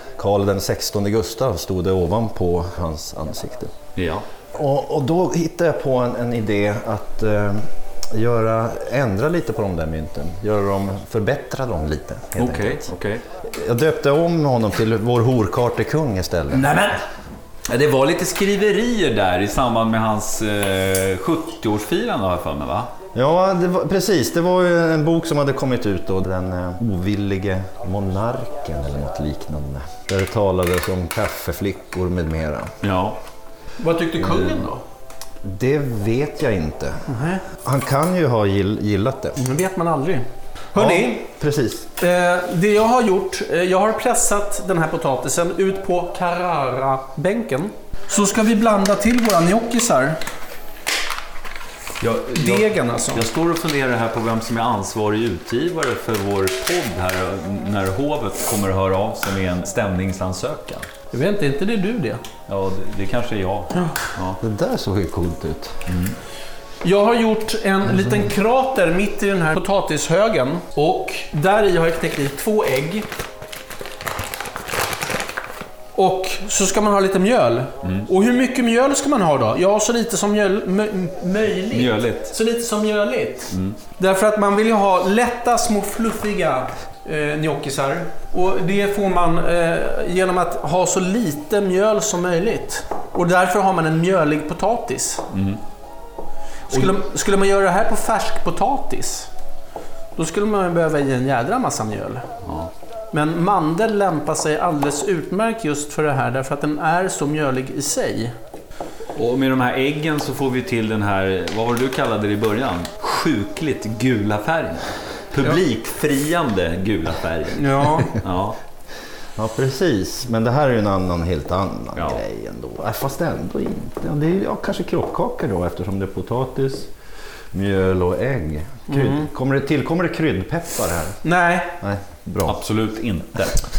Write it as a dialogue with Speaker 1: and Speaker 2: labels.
Speaker 1: Karl den 16 Gustav stod det ovanpå hans ansikte.
Speaker 2: Ja.
Speaker 1: Och, och då hittade jag på en, en idé att eh, göra, ändra lite på de där mynten. Göra dem, förbättra dem lite. helt
Speaker 2: Okej,
Speaker 1: enkelt.
Speaker 2: okej.
Speaker 1: Jag döpte om honom till vår horkarte kung istället.
Speaker 2: Nämen! Det var lite skriverier där i samband med hans eh, 70-årsfirande har jag för mig va?
Speaker 1: Ja, det var, precis. Det var ju en bok som hade kommit ut då, Den eh, ovillige monarken eller något liknande. Där det talades om kaffeflickor med mera.
Speaker 2: Ja.
Speaker 3: Vad tyckte kungen då?
Speaker 1: Det vet jag inte.
Speaker 3: Nej,
Speaker 1: Han kan ju ha gill, gillat det.
Speaker 3: det vet man aldrig. Hörni,
Speaker 1: Ja, precis.
Speaker 3: Eh, det jag har gjort, eh, jag har pressat den här potatisen ut på Carrara-bänken. Så ska vi blanda till våra gnocchisar.
Speaker 2: Jag, jag,
Speaker 3: Degen alltså.
Speaker 2: jag står och funderar här på vem som är ansvarig utgivare för vår podd här när hovet kommer att höra av sig med en stämningsansökan.
Speaker 3: Jag vet inte, inte det är du det?
Speaker 2: Ja, det, det kanske är jag. Ja.
Speaker 1: Det där såg ju coolt ut.
Speaker 3: Jag har gjort en liten krater mitt i den här potatishögen. Och där i har jag knäckt i två ägg. Och så ska man ha lite mjöl. Och hur mycket mjöl ska man ha då? Ja, så lite som mjöl, mö, möjligt.
Speaker 2: Mjöligt.
Speaker 3: Så lite som mjöligt. Därför att man vill ju ha lätta, små fluffiga eh, gnocchisar. Och det får man eh, genom att ha så lite mjöl som möjligt. Och därför har man en mjölig potatis. Skulle, skulle man göra det här på färsk potatis, då skulle man behöva i en jädra massa mjöl. Men mandel lämpar sig alldeles utmärkt just för det här därför att den är så mjölig i sig.
Speaker 2: Och med de här äggen så får vi till den här, vad var det du kallade det i början? Sjukligt gula färgen. Publikfriande gula färgen.
Speaker 3: Ja.
Speaker 2: Ja.
Speaker 1: Ja, precis. Men det här är ju en annan, helt annan
Speaker 2: Ja.
Speaker 1: grej ändå. Äh, Fast ändå inte. Ja, Det är ju ja, kanske kroppkakor då eftersom det är potatis, mjöl och ägg. Krydd.
Speaker 2: Mm.
Speaker 1: Kommer det tillkommer det kryddpeppar här?
Speaker 3: Nej,
Speaker 1: Nej, bra.
Speaker 2: Absolut inte.